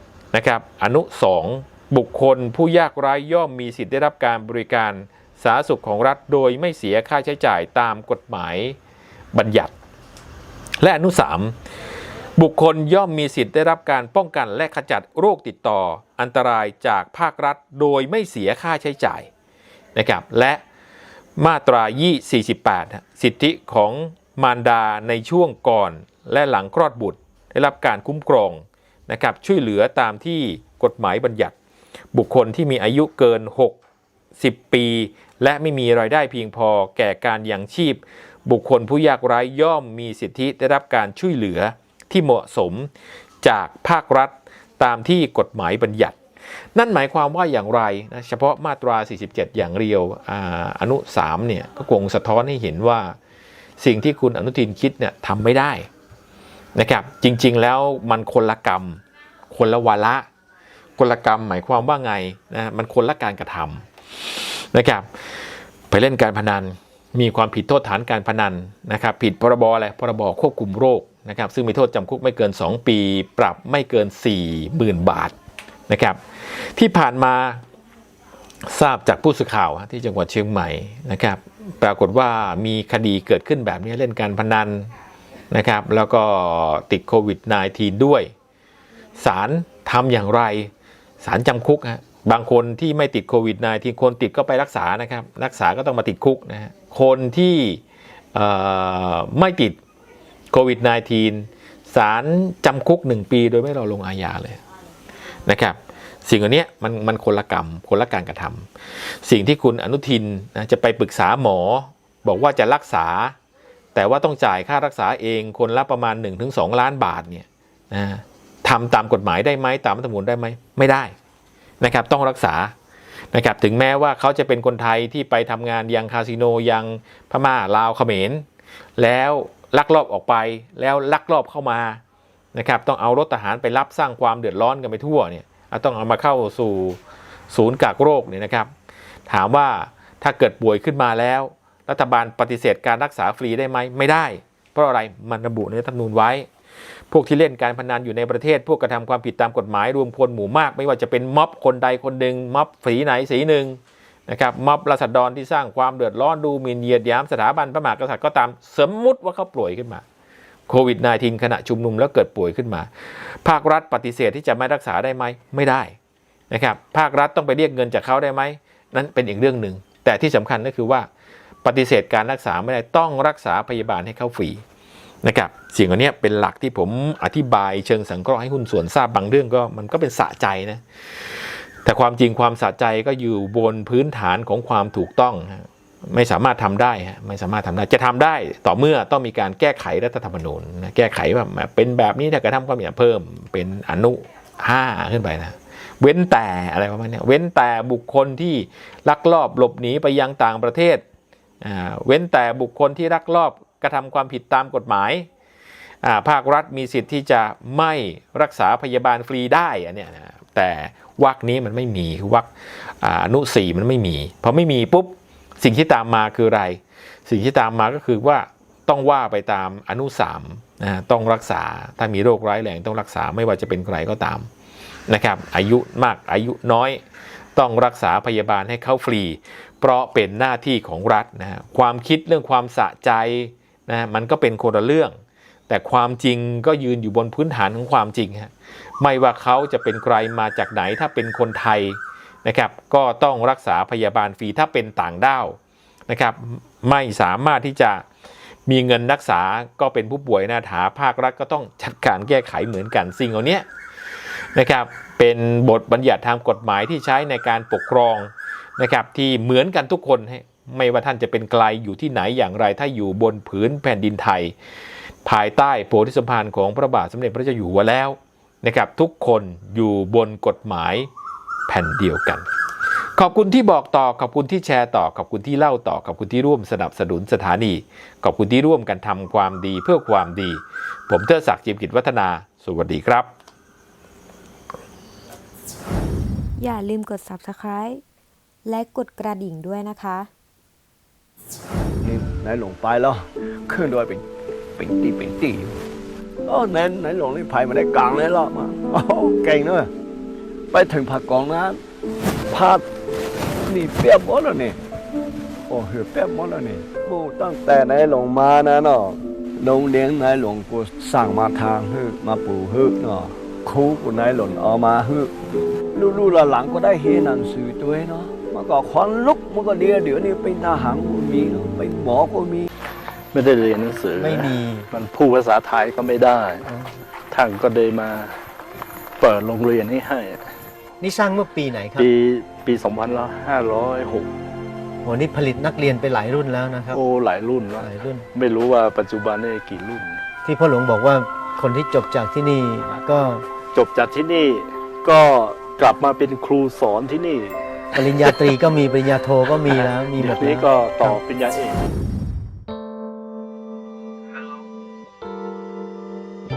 นะครับ อนุ 2 บุคคลผู้ยากไร้ย่อมมีสิทธิได้รับการบริการสาธารณสุขของรัฐโดยไม่เสียค่าใช้จ่ายตามกฎหมายบัญญัติ และอนุ 3 บุคคลย่อมมีสิทธิ์ได้รับการป้องกันและขจัดโรคติดต่ออันตรายจากภาครัฐโดยไม่เสียค่าใช้จ่ายนะครับและมาตรา48 สิทธิของมารดาในช่วงก่อนและหลังคลอดบุตร ได้รับการคุ้มครองนะครับช่วยเหลือตามที่กฎหมายบัญญัติ บุคคลที่มีอายุเกิน 60 ปี และไม่มีรายได้เพียงพอแก่การยังชีพ บุคคลผู้ยากไร้ย่อมมีสิทธิได้รับการช่วยเหลือที่เหมาะสมจากภาครัฐตามที่กฎหมายบัญญัติ นั่นหมายความว่าอย่างไรนะเฉพาะมาตรา 47 อย่างเดียวออนุ 3 เนี่ยก็คงสะท้อนให้เห็นว่า สิ่งที่คุณอนุทินคิดเนี่ยทำไม่ได้ นะครับจริงๆแล้วมันคนละกรรม คนละวาระคนละกรรมหมายความว่าไงนะมันคนละการกระทำนะครับไปเล่นการพนัน มีความผิดโทษฐานการพนันนะครับผิดพรบอะไรพรบควบคุมโรคนะครับซึ่งมีโทษจำคุกไม่เกิน 2 ปี ปรับไม่เกิน 40,000 บาทนะครับที่ผ่านมาทราบจากผู้สื่อข่าวที่จังหวัดเชียงใหม่นะครับปรากฏว่ามีคดีเกิดขึ้นแบบนี้เล่นการพนัน นะครับ แล้วก็ติดโควิด -19 ด้วย ศาลทำอย่างไร ศาลจำคุกฮะบางคนที่ไม่ติดโควิด -19 คนติดก็ไปรักษานะครับ รักษาก็ต้องมาติดคุกนะฮะคนที่ไม่ติดโควิด -19 ศาลจำคุก 1 ปีโดยไม่รอลงอาญาเลยนะครับสิ่งเหล่านี้มันมันคนละกรรมคนละการกระทำสิ่งที่คุณอนุทินนะจะไปปรึกษาหมอ บอกว่าจะรักษา แต่ว่าต้องจ่ายค่ารักษาเองคนละประมาณ 1-2 ล้านบาทเนี่ยนะทำตามกฎหมายได้ไหมตามรัฐธรรมนูญได้ไหมไม่ได้นะครับต้องรักษานะครับถึงแม้ว่าเขาจะเป็นคนไทยที่ไปทำงานยังคาสิโนยังพม่าลาวเขมร แล้วลักลอบออกไปแล้วลักลอบเข้ามานะครับต้องเอารถทหารไปรับสร้างความเดือดร้อนกันไปทั่วเนี่ยต้องเอามาเข้าสู่ศูนย์กักโรคเนี่ยนะครับ ถามว่าถ้าเกิดป่วยขึ้นมาแล้ว รัฐบาลปฏิเสธการรักษาฟรีได้ไหมไม่ได้ เพราะอะไรมันระบุในรัฐธรรมนูญไว้ พวกที่เล่นการพนันอยู่ในประเทศ พวกกระทำความผิดตามกฎหมายรวมพลหมู่มาก ไม่ว่าจะเป็นม็อบคนใดคนหนึ่งม็อบสีไหนสีหนึ่งนะครับม็อบราษฎรที่สร้างความเดือดร้อนดูหมิ่นเหยียดหยามสถาบันพระมหากษัตริย์ก็ตามสมมุติว่าเขาป่วยขึ้นมาโควิด -19 ขณะชุมนุมแล้วเกิดป่วยขึ้นมา ภาครัฐปฏิเสธที่จะไม่รักษาได้ไหมไม่ได้นะครับภาครัฐต้องไปเรียกเงินจากเขาได้ไหมนั้นเป็นอีกเรื่องหนึ่งแต่ที่สำคัญก็คือว่า ปฏิเสธการรักษาไม่ได้ต้องรักษาพยาบาลให้เขาฟรีนะครับสิ่งเหล่านี้เป็นหลักที่ผมอธิบายเชิงสังเคราะห์ให้หุ้นส่วนทราบบางเรื่องก็มันก็เป็นสะใจนะแต่ความจริงความสะใจก็อยู่บนพื้นฐานของความถูกต้องไม่สามารถทำได้ฮะไม่สามารถทำได้จะทำได้ต่อเมื่อต้องมีการแก้ไขรัฐธรรมนูญแก้ไขว่าเป็นแบบนี้ถ้ากระทำความผิดเพิ่มเป็นอนุห้าขึ้นไปนะเว้นแต่อะไรประมาณนี้เว้นแต่บุคคลที่ลักลอบหลบหนีไปยังต่างประเทศ เว้นแต่บุคคลที่ลักลอบกระทำความผิดตามกฎหมายาภาครัฐมีสิทธิ์ที่จะไม่รักษาพยาบาลฟรีได้อันเนี้ยนะแต่วรรคนี้มันไม่มีวรรคอ่าอนุสี่มันไม่มีพอไม่มีปุ๊บสิ่งที่ตามมาคืออะไร สิ่งที่ตามมาก็คือว่าต้องว่าไปตามอนุสามนะต้องรักษาถ้ามีโรคร้ายแรงต้องรักษาไม่ว่าจะเป็นใครก็ตามนะครับอายุมากอายุน้อย ต้องรักษาพยาบาลให้เขาฟรี เพราะเป็นหน้าที่ของรัฐนะฮะความคิดเรื่องความสะใจนะฮะมันก็เป็นคนละเรื่อง แต่ความจริงก็ยืนอยู่บนพื้นฐานของความจริงฮะไม่ว่าเขาจะเป็นใครมาจากไหนถ้าเป็นคนไทยนะครับ ก็ต้องรักษาพยาบาลฟรีถ้าเป็นต่างด้าวนะครับไม่สามารถที่จะมีเงินรักษาก็เป็นผู้ป่วยหน้าถาภาครัฐก็ต้องจัดการแก้ไขเหมือนกันสิ่งเหล่านี้ นะครับเป็นบทบัญญัติทางกฎหมายที่ใช้ในการปกครองนะครับที่เหมือนกันทุกคนให้ไม่ว่าท่านจะเป็นไกลอยู่ที่ไหนอย่างไร ถ้าอยู่บนผืนแผ่นดินไทย ภายใต้โพธิสมภารของพระบาทสมเด็จพระเจ้าอยู่หัวแล้วนะครับทุกคนอยู่บนกฎหมายแผ่นเดียวกัน ขอบคุณที่บอกต่อขอบคุณที่แชร์ต่อขอบคุณที่เล่าต่อขอบคุณที่ร่วมสนับสนุนสถานี ขอบคุณที่ร่วมกันทำความดีเพื่อความดี ผมเทิดศักดิ์จิมกิจวัฒนา สวัสดีครับ อย่าลืมกด subscribe และกดกระดิ่งด้วยนะคะ นี่นายหลงไปแล้วขึ้นด้วยเป็นเป็นตีเป็นตีโอ้นายนายหลงนี่ภัยมาได้กลางเลยหรอมาโอ้เก่งเนอะไปถึงผักกองนั้นพาดนี่เปียบหมดแล้วนี่โอ้เหือเปียบหมดแล้วนี่โอ้ตั้งแต่นายหลงมานะเนาะโรงเลี้ยงนายหลงกูสั่งมาทางฮึมาปูฮึเนาะ ครูกูนายหลงเอามาฮึลูกๆหลังก็ได้เรียนหนังสือตัวเองเนาะเมื่อก่อนควันลุกเมื่อก่อนเดียเดี๋ยวนี้เป็นทหารก็มีเนาะเป็นหมอก็มี ไม่ได้เรียนหนังสือไม่มีมันพูดภาษาไทยก็ไม่ได้ทานก็เลยมาเปิดโรงเรียนให้ให้ นี่สร้างเมื่อปีไหนครับ ปีปี2506โหนี่ผลิตนักเรียนไปหลายรุ่นแล้วนะครับ โอ้หลายรุ่นแล้วหลายรุ่น ไม่รู้ว่าปัจจุบันนี่กี่รุ่น ที่พ่อหลวงบอกว่าคนที่จบจากที่นี่ก็ จบจากที่นี่ก็กลับมาเป็นครูสอนที่นี่ ปริญญาตรีก็มีปริญญาโทก็มีแล้วมีหมดนี้แล้วก็ต่อครับปริญญาเอก